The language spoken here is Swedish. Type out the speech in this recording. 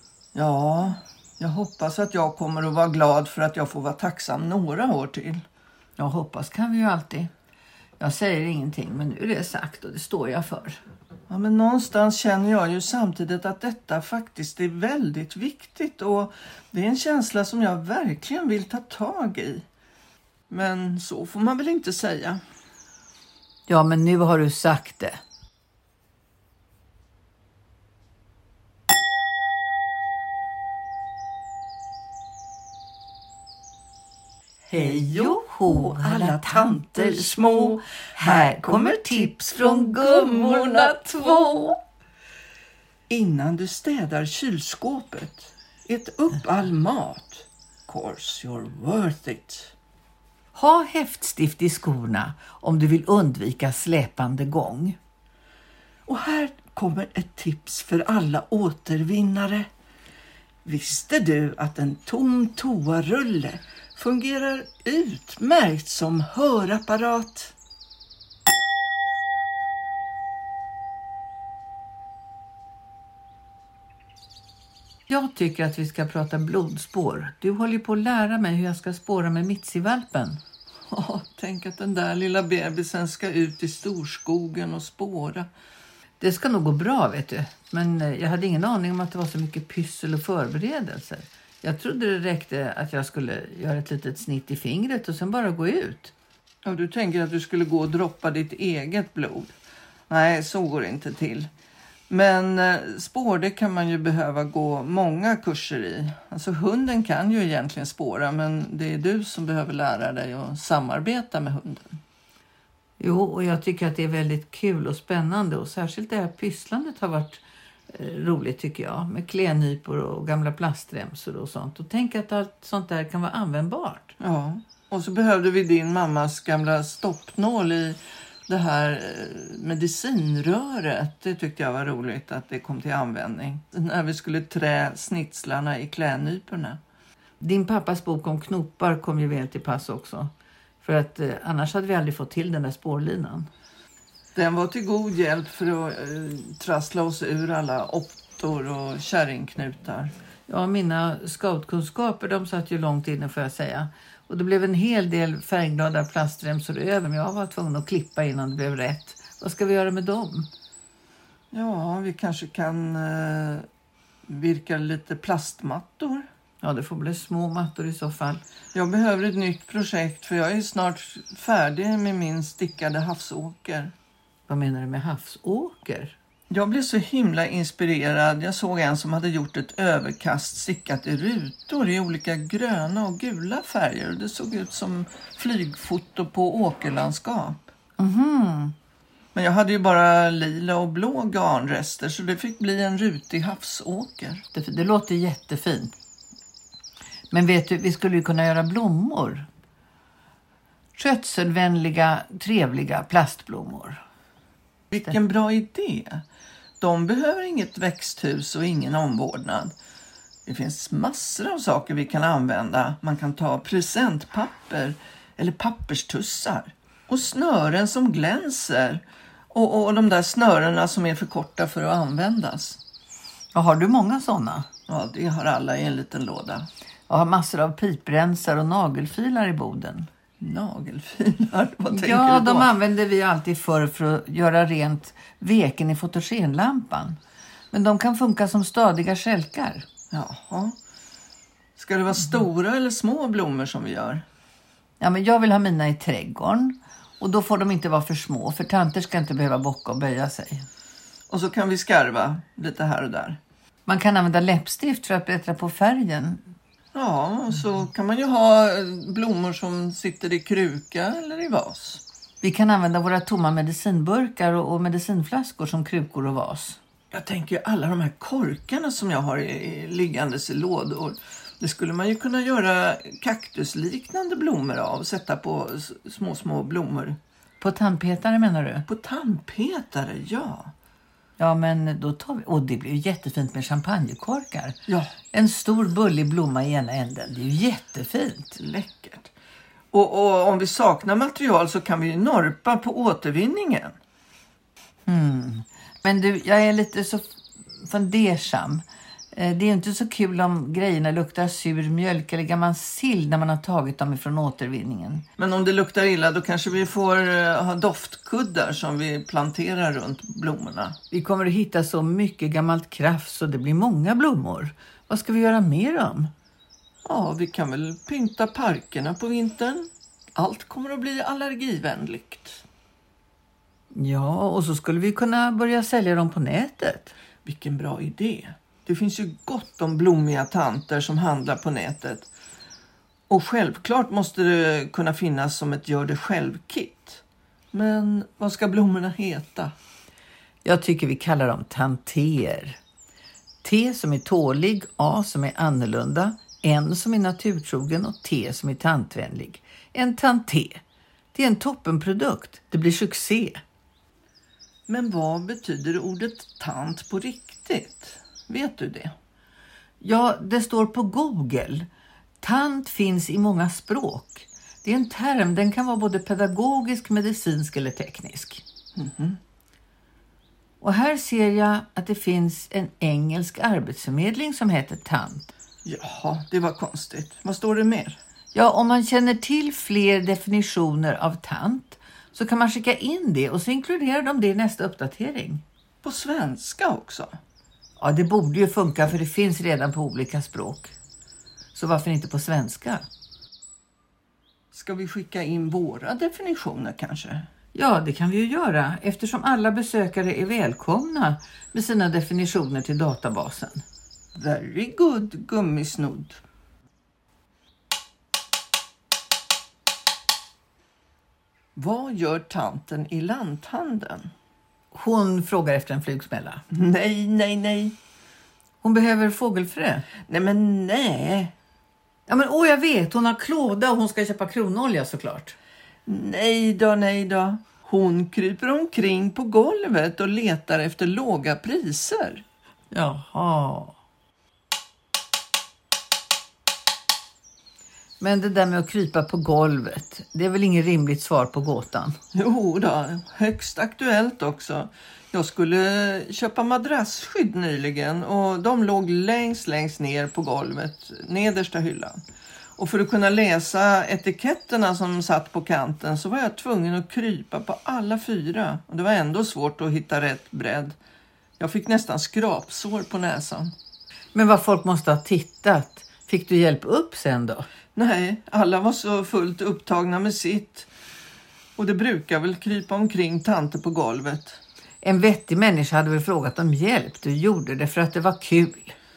Ja, jag hoppas att jag kommer att vara glad för att jag får vara tacksam några år till. Jag hoppas kan vi ju alltid. Jag säger ingenting, men nu är det sagt och det står jag för. Ja, men någonstans känner jag ju samtidigt att detta faktiskt är väldigt viktigt och det är en känsla som jag verkligen vill ta tag i. Men så får man väl inte säga. Ja, men nu har du sagt det. Hej och hå alla tanter små Här kommer tips från gummorna två Innan du städar kylskåpet, ät upp all mat. Course you're worth it. Ha häftstift i skorna om du vill undvika släpande gång. Och här kommer ett tips för alla återvinnare. Visste du att en tom toarulle fungerar utmärkt som hörapparat? Jag tycker att vi ska prata blodspår. Du håller ju på att lära mig hur jag ska spåra med mitsivalpen. Oh, tänk att den där lilla bebisen ska ut i storskogen och spåra. Det ska nog gå bra, vet du. Men eh, jag hade ingen aning om att det var så mycket pyssel och förberedelser. Jag trodde det räckte att jag skulle göra ett litet snitt i fingret och sen bara gå ut. Ja, du tänker att du skulle gå och droppa ditt eget blod. Nej, så går det inte till. Men eh, spår, det kan man ju behöva gå många kurser i. Alltså hunden kan ju egentligen spåra, men det är du som behöver lära dig att samarbeta med hunden. Jo, och jag tycker att det är väldigt kul och spännande och särskilt det här pysslandet har varit roligt tycker jag. Med klädnypor och gamla plastremsor och sånt. Och tänk att allt sånt där kan vara användbart. Ja, och så behövde vi din mammas gamla stoppnål i det här eh, medicinröret. Det tyckte jag var roligt att det kom till användning. När vi skulle trä snitslarna i klädnyporna. Din pappas bok om knopar kom ju väl till pass också. För att eh, annars hade vi aldrig fått till den där spårlinan. Den var till god hjälp för att eh, trassla oss ur alla optor och kärringknutar. Ja, mina scoutkunskaper de satt ju långt inne får jag säga. Och det blev en hel del färgglada plastremsor över men jag var tvungen att klippa innan det blev rätt. Vad ska vi göra med dem? Ja, vi kanske kan eh, virka lite plastmattor. Ja, det får bli små mattor i så fall. Jag behöver ett nytt projekt för jag är snart färdig med min stickade havsåker. Vad menar du med havsåker? Jag blev så himla inspirerad. Jag såg en som hade gjort ett överkast stickat i rutor i olika gröna och gula färger. Det såg ut som flygfoto på åkerlandskap. Mhm. Men jag hade ju bara lila och blå garnrester så det fick bli en rutig havsåker. Det, det låter jättefint. Men vet du, vi skulle ju kunna göra blommor. Skötselvänliga, trevliga plastblommor. Vilken bra idé! De behöver inget växthus och ingen omvårdnad. Det finns massor av saker vi kan använda. Man kan ta presentpapper eller papperstussar och snören som glänser och, och de där snörena som är för korta för att användas. Ja, har du många sådana? Ja, det har alla i en liten låda. Jag har massor av piprensar och nagelfilar i boden. Nagelfilar, vad tänker Ja, du då? de använde vi alltid förr för att göra rent veken i fotogenlampan. Men de kan funka som stadiga stjälkar. Jaha. Ska det vara stora eller små blommor som vi gör? Ja, men jag vill ha mina i trädgården. Och då får de inte vara för små, för tanter ska inte behöva bocka och böja sig. Och så kan vi skarva lite här och där. Man kan använda läppstift för att bättra på färgen. Ja, och så kan man ju ha eh, blommor som sitter i kruka eller i vas. Vi kan använda våra tomma medicinburkar och och medicinflaskor som krukor och vas. Jag tänker ju alla de här korkarna som jag har i, liggandes i lådor. Det skulle man ju kunna göra kaktusliknande blommor av. Sätta på små, små blommor. På tandpetare menar du? På tandpetare, ja. Ja, men då tar vi... Och det blir ju jättefint med champagnekorkar. Ja, En stor bullig blomma i ena änden. Det är ju jättefint. läckert. Och, och om vi saknar material så kan vi ju norpa på återvinningen. Men du, jag är lite så fundersam. Eh, Det är inte så kul om grejerna luktar sur mjölk eller gammal sill när man har tagit dem ifrån återvinningen. Men om det luktar illa då kanske vi får eh, ha doftkuddar som vi planterar runt blommorna. Vi kommer att hitta så mycket gammalt krafs så det blir många blommor. Vad ska vi göra mer om? Ja, vi kan väl pynta parkerna på vintern. Allt kommer att bli allergivänligt. Ja, och så skulle vi kunna börja sälja dem på nätet. Vilken bra idé. Det finns ju gott om blommiga tanter som handlar på nätet. Och självklart måste det kunna finnas som ett gör det själv-kit. Men vad ska blommorna heta? Jag tycker vi kallar dem tanter. T som är tålig, A som är annorlunda, N som är naturtrogen och T som är tantvänlig. En tanté. Det är en toppenprodukt. Det blir succé. Men vad betyder ordet tant på riktigt? Vet du det? Ja, det står på Google. Tant finns i många språk. Det är en term, den kan vara både pedagogisk, medicinsk eller teknisk. Och här ser jag att det finns en engelsk arbetsförmedling som heter TANT. Jaha, det var konstigt. Vad står det mer? Ja, om man känner till fler definitioner av TANT så kan man skicka in det och så inkluderar de det i nästa uppdatering. På svenska också? Ja, det borde ju funka för det finns redan på olika språk. Så varför inte på svenska? Ska vi skicka in våra definitioner kanske? Ja, det kan vi ju göra eftersom alla besökare är välkomna med sina definitioner till databasen. Very good, gummisnodd. Vad gör tanten i lanthandeln? Hon frågar efter en flugsmälla. Nej, nej, nej. Hon behöver fågelfrö. Nej, men nej. Ja, men åh, jag vet. Hon har klåda och hon ska köpa kronolja såklart. Nej då, nej då. Hon kryper omkring på golvet och letar efter låga priser. Jaha. Men det där med att krypa på golvet, det är väl inget rimligt svar på gåtan? Jo då, högst aktuellt också. Jag skulle köpa madrassskydd nyligen och de låg längst, längst ner på golvet, nedersta hyllan. Och för att kunna läsa etiketterna som satt på kanten så var jag tvungen att krypa på alla fyra. Och det var ändå svårt att hitta rätt bredd. Jag fick nästan skrapsår på näsan. Men vad folk måste ha tittat. Fick du hjälp upp sen då? Nej, alla var så fullt upptagna med sitt. Och det brukar väl krypa omkring tanter på golvet. En vettig människa hade väl frågat om hjälp. Du gjorde det för att det var kul.